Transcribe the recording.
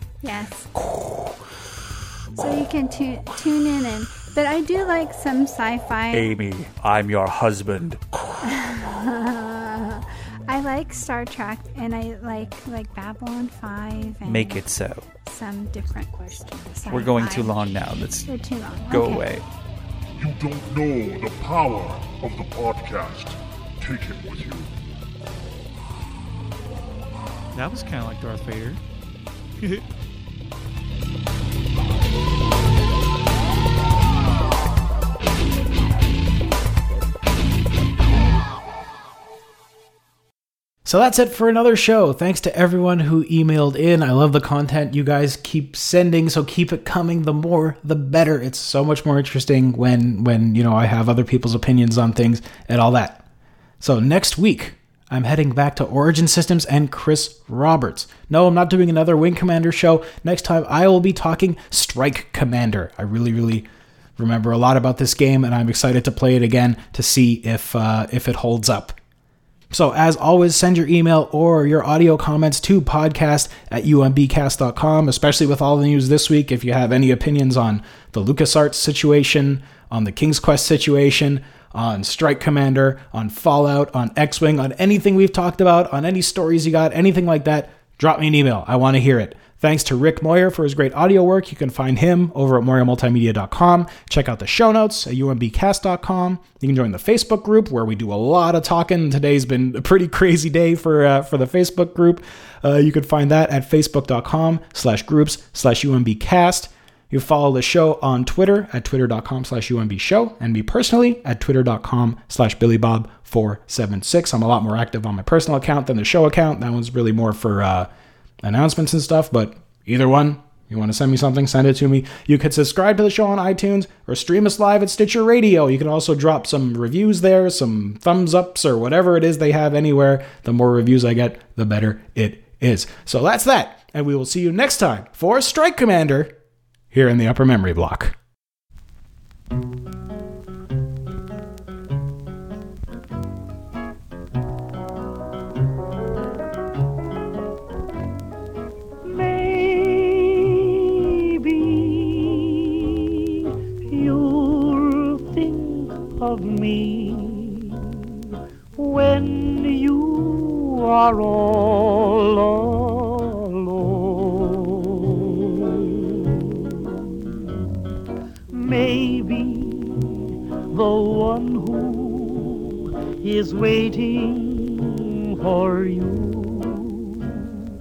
Yes. So you can tu- tune in and but I do like some sci-fi. Amy, I'm your husband. I like Star Trek and I like like Babylon 5 and Make it so. some different questions. We're going too long now. Let's They're too long. go Okay. away. You don't know the power of the podcast. Take him with you. That was kind of like Darth Vader. So that's it for another show. Thanks to everyone who emailed in. I love the content you guys keep sending, so keep it coming. The more the better. It's so much more interesting when when, you know, I have other people's opinions on things and all that. So next week, I'm heading back to Origin Systems and Chris Roberts. No, I'm not doing another Wing Commander show. Next time I will be talking Strike Commander. I really really remember a lot about this game and I'm excited to play it again to see if uh, if it holds up. So, as always, send your email or your audio comments to podcast at umbcast.com, especially with all the news this week. If you have any opinions on the LucasArts situation, on the King's Quest situation, on Strike Commander, on Fallout, on X Wing, on anything we've talked about, on any stories you got, anything like that, drop me an email. I want to hear it. Thanks to Rick Moyer for his great audio work. You can find him over at moyermultimedia.com. Check out the show notes at umbcast.com. You can join the Facebook group where we do a lot of talking. Today's been a pretty crazy day for uh, for the Facebook group. Uh, you can find that at facebook.com slash groups slash umbcast. You follow the show on Twitter at twitter.com slash umbshow and me personally at twitter.com slash billybob476. I'm a lot more active on my personal account than the show account. That one's really more for uh, announcements and stuff, but either one, you want to send me something, send it to me. You could subscribe to the show on iTunes or stream us live at Stitcher Radio. You can also drop some reviews there, some thumbs ups, or whatever it is they have anywhere. The more reviews I get, the better it is. So that's that. And we will see you next time for Strike Commander here in the Upper Memory Block. Of me when you are all alone. Maybe the one who is waiting for you